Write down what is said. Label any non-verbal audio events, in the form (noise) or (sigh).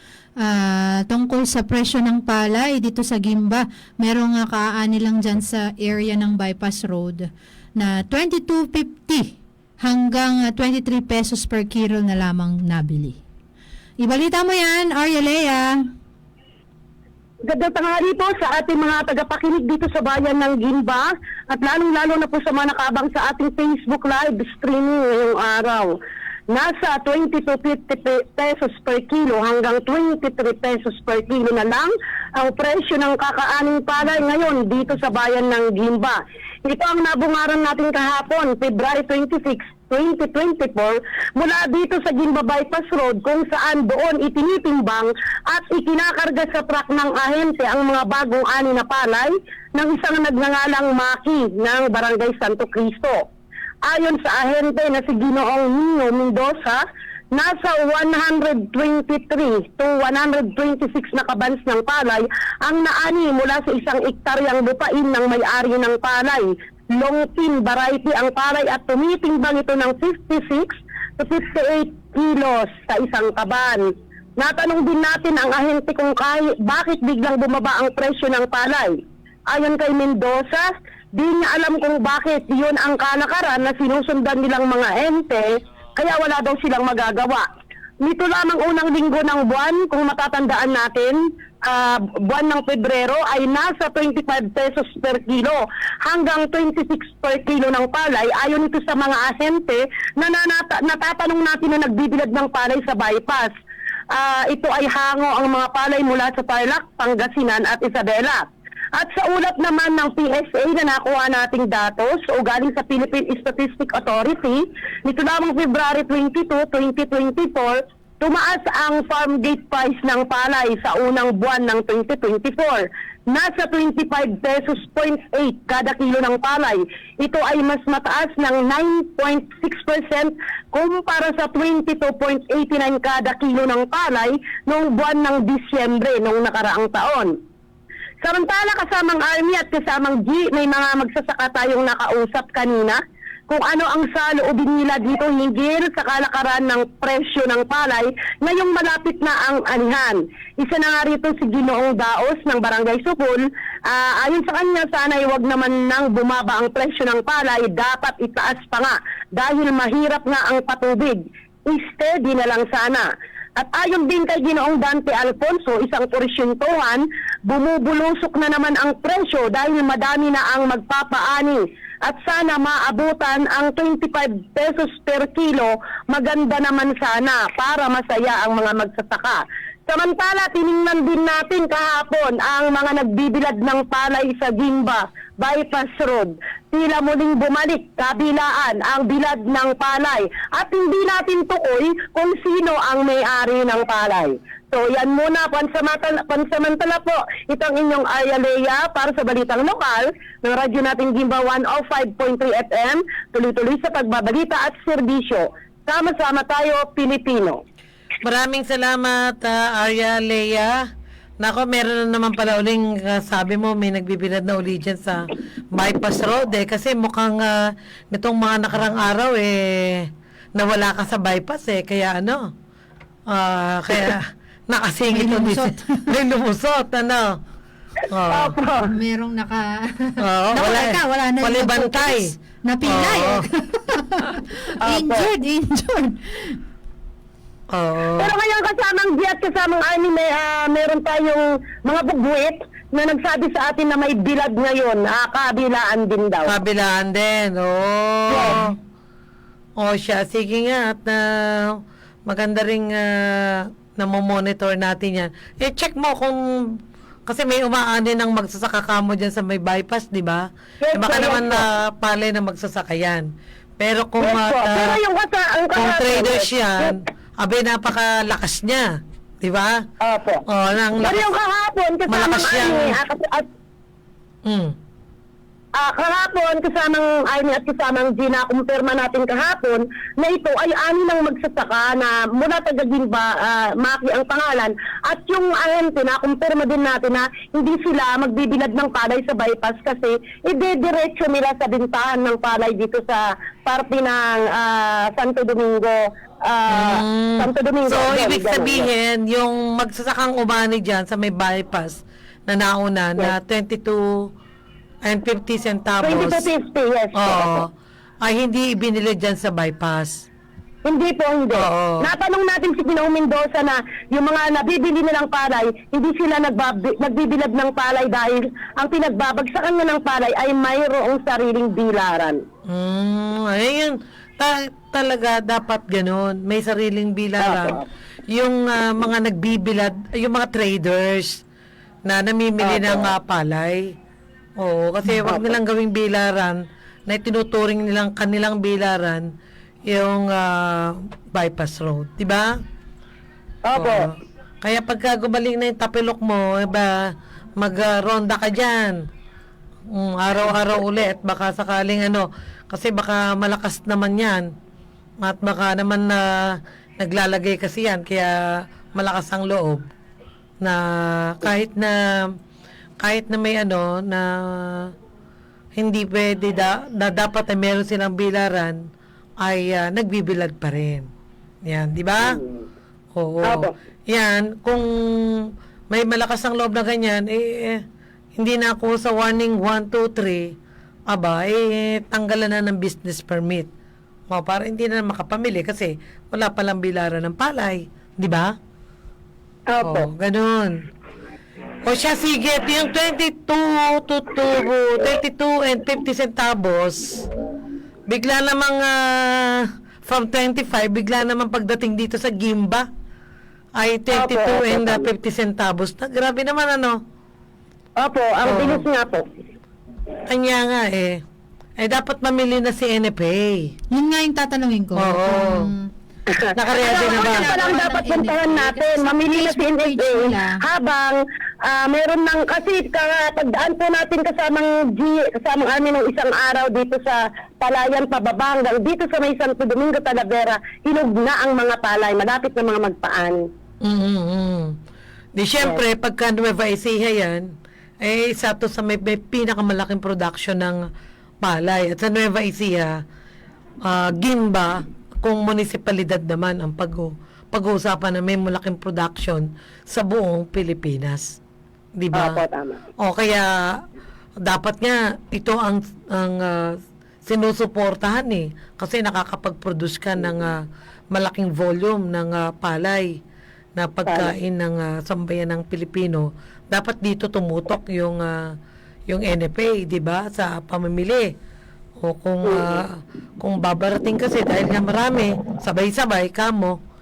ah, tungkol sa presyo ng palay dito sa Gimba. Merong uh, kaani lang dyan sa area ng bypass road na 22.50 hanggang ah, 23 pesos per kilo na lamang nabili. Ibalita mo yan, Arya Leia. Ganda tanghali po sa ating mga tagapakinig dito sa bayan ng Gimba at lalong-lalo na po sa mga nakabang sa ating Facebook live streaming ngayong araw. Nasa 20 to 50 pe- pesos per kilo hanggang 23 pesos per kilo na lang ang presyo ng kakaaning palay ngayon dito sa bayan ng Gimba. Ito ang nabungaran natin kahapon, February 26, 2024 mula dito sa Gimba Bypass Road kung saan doon itinitimbang at ikinakarga sa truck ng ahente ang mga bagong ani na palay ng isang nagngangalang Maki ng Barangay Santo Cristo. Ayon sa ahente na si Ginoong Nino Mendoza, nasa 123 to 126 na kabans ng palay ang naani mula sa isang ektaryang lupain ng may-ari ng palay. Longpin variety ang palay at tumitimbang ito ng 56 to 58 kilos sa isang kaban. Natanong din natin ang ahente kung kay, bakit biglang bumaba ang presyo ng palay. Ayon kay Mendoza, di niya alam kung bakit yun ang kalakaran na sinusundan nilang mga ente, kaya wala daw silang magagawa. Nito lamang unang linggo ng buwan, kung matatandaan natin, ah, buwan ng Pebrero ay nasa 25 pesos per kilo hanggang 26 per kilo ng palay. Ayon ito sa mga ahente na nanata- natatanong natin na nagbibilad ng palay sa bypass. Ah, ito ay hango ang mga palay mula sa Tarlac, Pangasinan at Isabela. At sa ulat naman ng PSA na nakuha nating datos o galing sa Philippine Statistic Authority, nito lamang February 22, 2024, tumaas ang farm gate price ng palay sa unang buwan ng 2024. Nasa 25 pesos 0.8 kada kilo ng palay. Ito ay mas mataas ng 9.6% kumpara sa 22.89 kada kilo ng palay noong buwan ng Disyembre noong nakaraang taon. Samantala kasamang Army at kasamang G, may mga magsasaka tayong nakausap kanina kung ano ang saloobin nila dito hinggil sa kalakaran ng presyo ng palay ngayong malapit na ang anihan. Isa na nga rito si Ginoong Daos ng Barangay Supul. Ah, ayon sa kanya, sana wag naman nang bumaba ang presyo ng palay, dapat itaas pa nga dahil mahirap nga ang patubig. Steady na lang sana. At ayon din kay Ginoong Dante Alfonso, isang porsyuntuhan, bumubulusok na naman ang presyo dahil madami na ang magpapaani. At sana maabutan ang 25 pesos per kilo, maganda naman sana para masaya ang mga magsasaka. Samantala, tiningnan din natin kahapon ang mga nagbibilad ng palay sa Gimba, Bypass Road. Tila muling bumalik, kabilaan ang bilad ng palay. At hindi natin tukoy kung sino ang may-ari ng palay. So yan muna, pansamantala, pansamantala po, itong inyong Aya Lea para sa Balitang Lokal ng radyo nating Gimba 105.3 FM, tuloy-tuloy sa pagbabalita at serbisyo. Sama-sama tayo, Pilipino. Maraming salamat, ah, Arya Leia. Nako, meron na naman pala uling ah, sabi mo may nagbibilad na uli dyan sa bypass road eh. Kasi mukhang ah, nitong mga nakarang araw eh nawala ka sa bypass eh. Kaya ano, ah, kaya (laughs) nakasingit May ulit. lumusot. (laughs) may lumusot, ano. Oh. Opo. Merong naka... Oo, wala (laughs) eh. wala na Wala yung bantay. focus. Napila Oo. eh. injured, injured. Oo. Pero ngayon kasamang G at kasamang Ani, may, ah, meron tayong mga bugwit na nagsabi sa atin na may bilad ngayon. Ah, kabilaan din daw. Kabilaan din. Oo. Yes. O siya, sige nga at ah, maganda ring uh, namomonitor natin yan. Eh, check mo kung kasi may umaani ng magsasaka ka mo dyan sa may bypass, di ba? Yes eh, baka yes naman na pala na magsasaka yan. Pero kung, Yes ah, Pero yung kasa, ang kung traders yan, Yes. Abe napakalakas niya. Di ba? Opo. Oh, nang Pero yung kahapon, kasamang Malakas yan. Ani, at, at Mm. Ah, kahapon, kasamang Army at kasamang Gina, kumpirma natin kahapon na ito ay ani ng magsasaka na mula Tagagimba, ah, Maki ang pangalan. At yung ahente na, kumpirma din natin na hindi sila magbibilad ng palay sa bypass kasi ide-diretso nila sa bintahan ng palay dito sa parte ng ah, Santo Domingo. ah, Mm. Santo Domingo. So, Ganun, ibig ganun. sabihin, yung magsasakang umani dyan sa may bypass na nauna na 22 and 50 centavos. 2250, yes. Oo. Ay hindi ibinili dyan sa bypass. Hindi po, hindi. Oo. Natanong natin si Ginoong Mendoza na yung mga nabibili nilang palay, hindi sila nagbabi, nagbibilad ng palay dahil ang pinagbabagsakan niya ng palay ay mayroong sariling bilaran. Mm, ayun. Ta- talaga dapat ganun. May sariling bilaran. Yung ah, mga nagbibilad, yung mga traders na namimili Opo. ng ah, palay. Oo, kasi wag nilang gawing bilaran na tinuturing nilang kanilang bilaran yung ah, bypass road. Di ba? Opo. Oo. Kaya pagka gumaling na yung tapilok mo, iba, mag-ronda ka dyan. Mm, araw-araw ulit. Baka sakaling ano, kasi baka malakas naman yan. At baka naman na naglalagay kasi yan, kaya malakas ang loob. Na kahit na kahit na may ano na hindi pwede da, na dapat na meron silang bilaran ay ah, nagbibilad pa rin. Yan, di ba? Oo. Opo. Yan, kung may malakas ang loob na ganyan, eh, eh, hindi na ako sa warning 1, 2, 3, aba, eh, tanggalan na ng business permit. O, para hindi na makapamili kasi wala palang bilaran ng palay. Di ba? Opo. Oh, ganun. O siya, sige, yung 22 to, to 22 and 50 centavos, bigla namang, ah, from 25, bigla namang pagdating dito sa Gimba, ay 22 Opo, opo, and ah, tama. 50 centavos. Na, grabe naman ano. Opo, ang Oo. bilis nga po. Kanya nga eh. Eh, dapat mamili na si NFA. Yun nga yung tatanungin ko. Oo. Kung- (laughs) Nakaredy na ba? Ano pa lang dapat puntahan natin, mamili na si NFA habang ah, meron ng, kasi pagdaan po natin kasamang G, kasamang amin ng isang araw dito sa Palayan, pababa hanggang dito sa may Santo Domingo, Talavera, hinog na ang mga palay, malapit na mga magpaan. Mm-hmm. Di syempre, pagka Nueva Ecija yan, eh, isa to sa may, may pinakamalaking production ng palay. At sa Nueva Ecija, ah, Gimba, kung munisipalidad naman ang pag pag-uusapan na may malaking production sa buong Pilipinas. Di ba? Opo, tama. O kaya dapat nga ito ang ang ah, sinusuportahan eh kasi nakakapag-produce ka ng ah, malaking volume ng ah, palay na pagkain ng ah, sambayan ng Pilipino. Dapat dito tumutok yung ah, yung NFA, 'di ba, sa pamimili. O kung ah, kung babarating kasi dahil nga marami, sabay-sabay kamo